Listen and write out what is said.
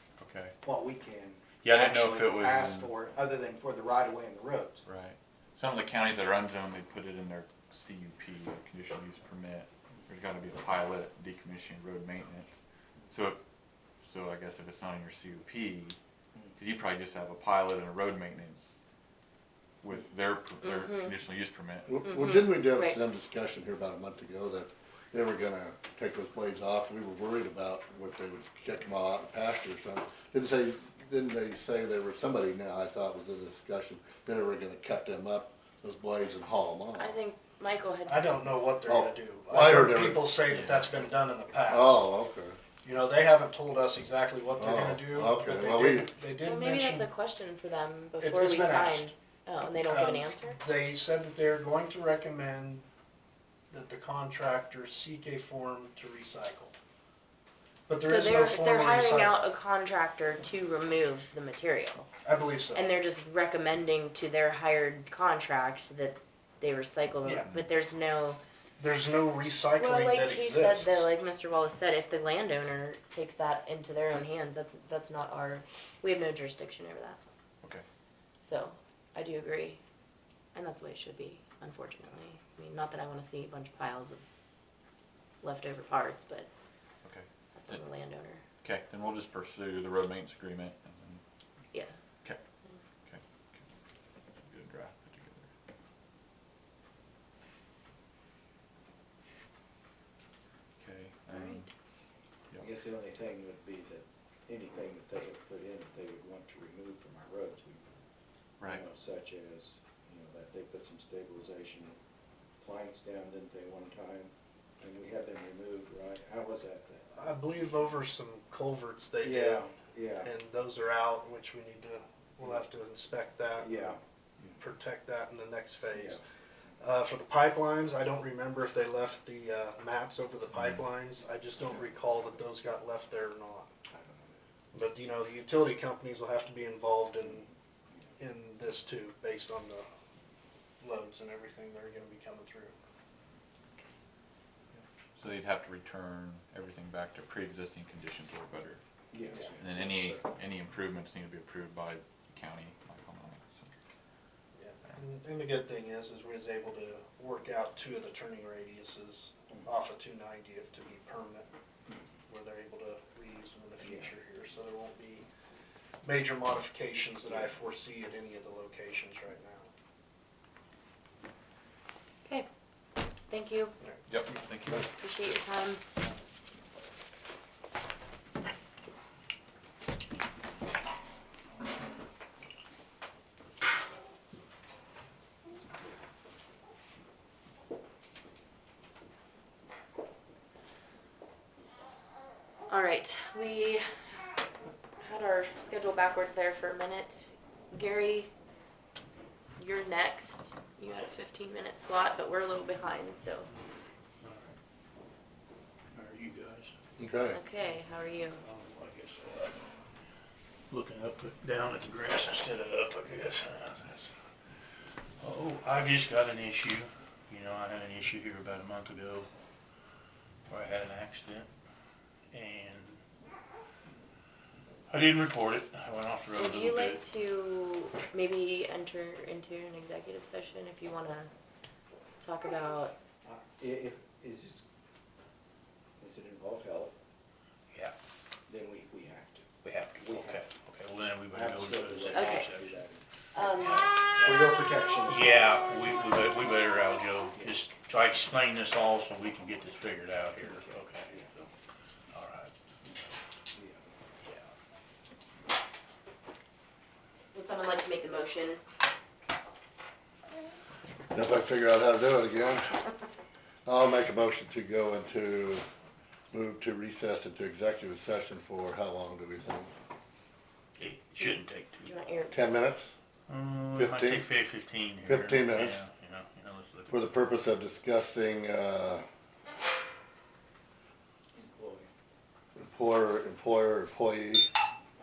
Okay, what we can. Yeah, I didn't know if actually it was Ask in- for, other than for the right of way and the roads. right. Some of the counties that are unzoned, they put it in their CUP, their conditional use permit. There's gotta be a pilot decommissioning road maintenance. So, if- so I guess if it's not in your CUP, cause you probably just have a pilot and a road maintenance with their, their Mhm. conditional use permit. Well, well, didn't we have Mm-hmm. Right. some discussion here about a month ago that they were gonna take those blades off? We were worried about what they would kick them all out in pasture or something. Didn't say, didn't they say there were, somebody now I thought was in the discussion, that they were gonna cut them up, those blades and haul them off? I think Michael had. I don't know what they're Oh, gonna do. well, I I heard heard they were- people say that that's been done in the past. Oh, okay. You know, they haven't told us exactly what they're gonna Oh, do, okay. but Well, they we- did, they Well, did maybe that's a mention, question for them It's- before it's we been sign. asked. Oh, and they don't give an Um, answer? they said that they're going to recommend that the contractor seek a form to recycle. But there So is no they're, form they're of hiring recycle. out a contractor to remove the material. I believe so. And they're just recommending to their hired contract that they recycle Yeah. them, but there's no. There's no Well, recycling like that he said, exists. though, like Mr. Wallace said, if the landowner takes that into their own hands, that's, that's not our, we have no jurisdiction over that. Okay. So, I do agree, and that's the way it should be, unfortunately. I mean, not that I wanna see a bunch of piles of leftover parts, but Okay. that's on the landowner, Okay, then we'll just pursue the road maintenance agreement and then yeah. get a draft put together. Okay. um, I guess the only thing would be that anything that they had put in, that they would want to remove from our roads, we Right, you know, such as, you know, that they put some stabilization planks down, didn't they, one time? And we had them removed, right? How was that then? I believe over some culverts they did, Yeah, yeah, and those are out, which we need to, we'll have to inspect that. yeah. protect that in the next phase. Uh, for the pipelines, I don't remember if they left the, uh, mats over the pipelines, I just don't recall that those got left there or not. But, you know, the utility companies will have to be involved in, in this too, based on the loads and everything that are gonna be coming through. so they'd have to return everything back to pre-existing conditions or better. Yes. And then any, any improvements need to be approved by the county, like on that. And, and the good thing is, is we was able to work out two of the turning radiuses off of two ninetieth to be permanent, where they're able to reuse them in the future here, so there won't be major modifications that I foresee at any of the locations right now. Okay, thank you, Yep, thank you. appreciate your time. All right, we had our schedule backwards there for a minute. Gary, you're next. You had a fifteen minute slot, but we're a little behind, so, How are you guys? Okay. okay, how are you? Oh, I guess uh, looking up, at- down at the grass instead of up, I guess. Uh, that's- Oh, I just got an issue. You know, I had an issue here about a month ago where I had an accident and I didn't report it. I went off the road a Would little bit. you like to maybe enter into an executive session if you wanna talk about, Uh, I- If, is this, is it involved health? Yeah, Then we, we have we have to. We Okay, have okay. Well, then we to. better go to the Absolutely. executive Okay. session. um, For your protection. as well. Yeah, we, we better, we better, Aljo, just try to explain this all so we can get this figured out here, okay? All right, Yeah. yeah. would someone like to make the motion? If I figure out how to do it again, I'll make a motion to go into, move to recess into executive session for how long do we think? It shouldn't take Do too you long. want your, Ten minutes? Mm, it might take fif- fifteen here. 15 minutes. Yeah, You know, you know, let's look. For the at- purpose of discussing, uh, Employee. employer, employer, employee.